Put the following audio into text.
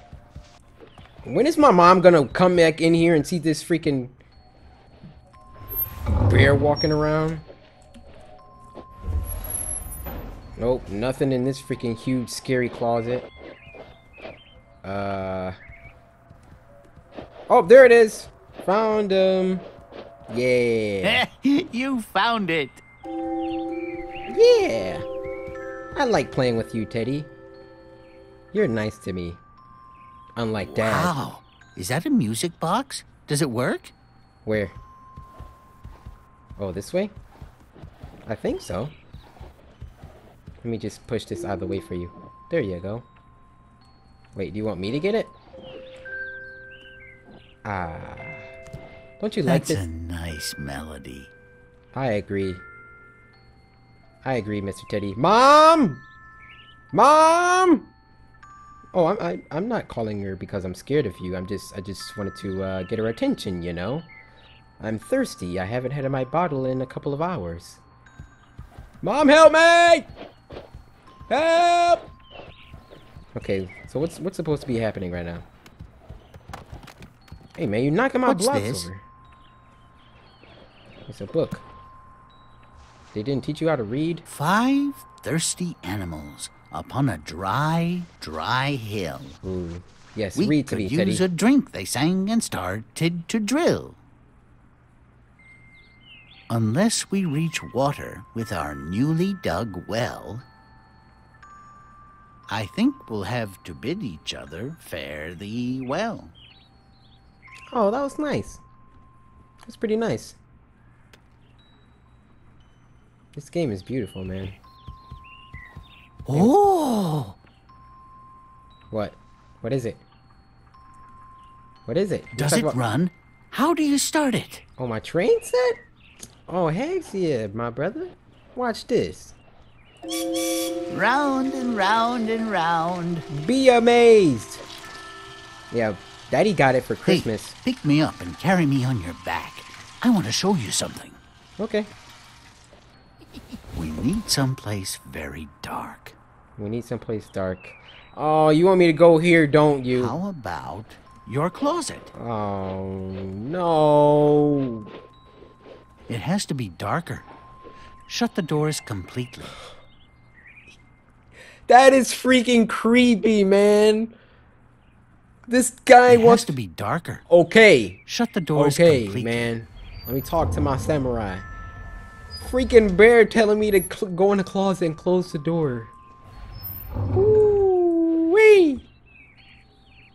When is my mom gonna come back in here and see this freaking bear walking around? Nope, nothing in this freaking huge scary closet. Uh. Oh, there it is. Found him. Yeah. you found it. Yeah. I like playing with you, Teddy. You're nice to me. Unlike Dad. Wow. Is that a music box? Does it work? Where? Oh, this way? I think so. Let me just push this out of the way for you. There you go. Wait, do you want me to get it? Ah. Don't you like That's this? a nice melody. I agree. I agree, Mr. Teddy. Mom! Mom! Oh, I'm I, I'm not calling her because I'm scared of you. I'm just I just wanted to uh, get her attention, you know. I'm thirsty. I haven't had my bottle in a couple of hours. Mom, help me! Help! Okay, so what's what's supposed to be happening right now? Hey man, you're knocking my What's blocks this? over. It's a book. They didn't teach you how to read? Five thirsty animals upon a dry, dry hill. Ooh. Yes, We read to could me, Teddy. use a drink, they sang and started to drill. Unless we reach water with our newly dug well, I think we'll have to bid each other fare thee well. Oh, that was nice. That's pretty nice. This game is beautiful, man. Oh, What? What is it? What is it? Does it about- run? How do you start it? Oh, my train set? Oh, heck yeah, my brother. Watch this. Round and round and round. Be amazed. Yeah, Daddy got it for Christmas. Hey, pick me up and carry me on your back. I want to show you something. Okay. We need someplace very dark. We need someplace dark. Oh, you want me to go here, don't you? How about your closet? Oh, no. It has to be darker. Shut the doors completely. That is freaking creepy, man. This guy It wants has to be darker. Okay. Shut the doors Okay, completely. man. Let me talk to my samurai. Freaking bear telling me to go in the closet and close the door. Ooh wee.